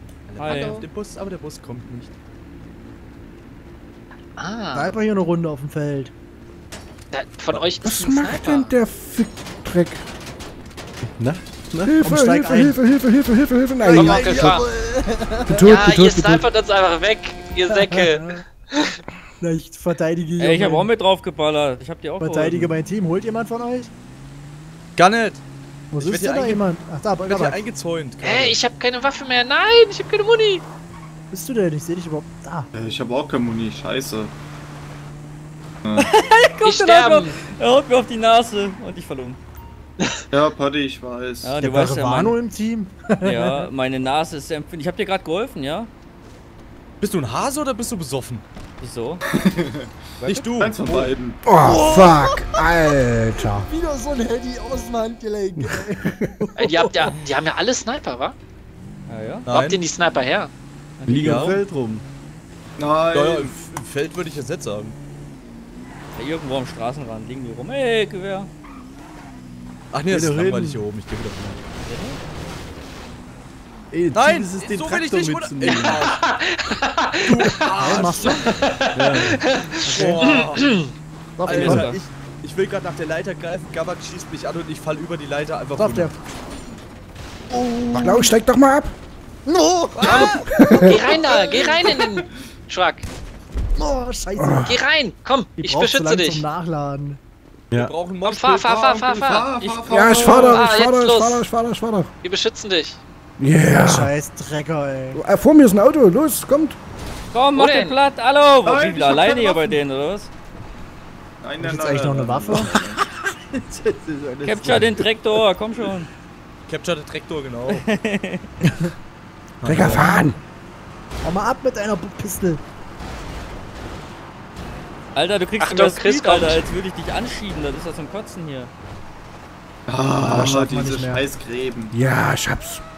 Hi. Auf den Bus, aber der Bus kommt nicht. Ah, Bleib mal hier eine Runde auf dem Feld. da, von euch Was macht Sniper. denn der Fickdreck? Na? Na? Hilfe, Hilfe, ein. Hilfe, Hilfe, Hilfe, Hilfe, Hilfe, Komm. Onkel, Ja, bin ihr tot, bin tot. snipert uns einfach weg, ihr Säcke. Na, ich verteidige hier. Ey, ich hab mein- auch mit draufgeballert. Ich hab die auch Verteidige geholfen. mein Team. Holt jemand von euch? Gar nicht. Wo Ich ist werd denn da jemand? Ach, da, Ich werde hier eingezäunt. Hey, ich hab keine Waffe mehr. Nein, ich hab keine Muni. Bist du denn? Ich sehe dich überhaupt. Da. Äh, Ich habe auch kein Muni, scheiße. Ich sterben. Er haut mir auf die Nase und ich verloren. Ja, Paddy, ich weiß. Ja, Der du weißt ja, mein, im Team. ja, meine Nase ist sehr empfindlich. Ich hab dir gerade geholfen, ja? Bist du ein Hase oder bist du besoffen? Wieso? Nicht du. Eins von beiden. Oh, fuck, Alter. Wieder so ein Handy aus der Hand gelegt. Ey, die, habt ja, die haben ja alle Sniper, wa? Ja, ja. Wo habt ihr Nein. die Sniper her? Liegen Ja. im Feld rum. Nein. Ja, ja, im, Feld würde ich jetzt nicht sagen. Ja, irgendwo am Straßenrand liegen die rum. Hey, Gewehr. Ach nee, das ist langweilig hier oben. Ich gehe wieder runter. Ey, Nein, Ziel ist es, den so will ich Traktor nicht mitzunehmen. Hey, machst du? Boah. Alter, ich, ich will gerade nach der Leiter greifen, Gabak schießt mich an und ich fall über die Leiter einfach Darf der? runter. Klaus, steig doch mal ab. No! Geh rein da, geh rein in den Truck. Oh, scheiße. Geh rein, komm, Die ich beschütze lang dich. Zum Nachladen. Wir Ja. brauchen Komm, fahr, fahr, fahr, fahr, fahr. Fahr, Ich, fahr. Ja, ich fahr da, Ah, ich fahr da, ich fahr da, ich fahr da, ich fahr da, ich fahr da. wir beschützen dich. Yeah. Scheiß Drecker, ey. Äh, Vor mir ist ein Auto, los, kommt. Komm, mach den platt. Hallo, wo sind ich wir alleine hier bei denen, oder was? Nein, Ist nein, nein. eigentlich noch eine Waffe? Capture den Traktor, komm schon. Capture the Traktor, genau. Digga, fahren. Hau mal ab mit deiner Pistole. Alter, du kriegst Achtung, mehr Chris Speed, Alter, als würde ich dich anschieben. Das ist ja zum Kotzen hier. Ah, man diese. Scheißgräben. Ja, ich hab's.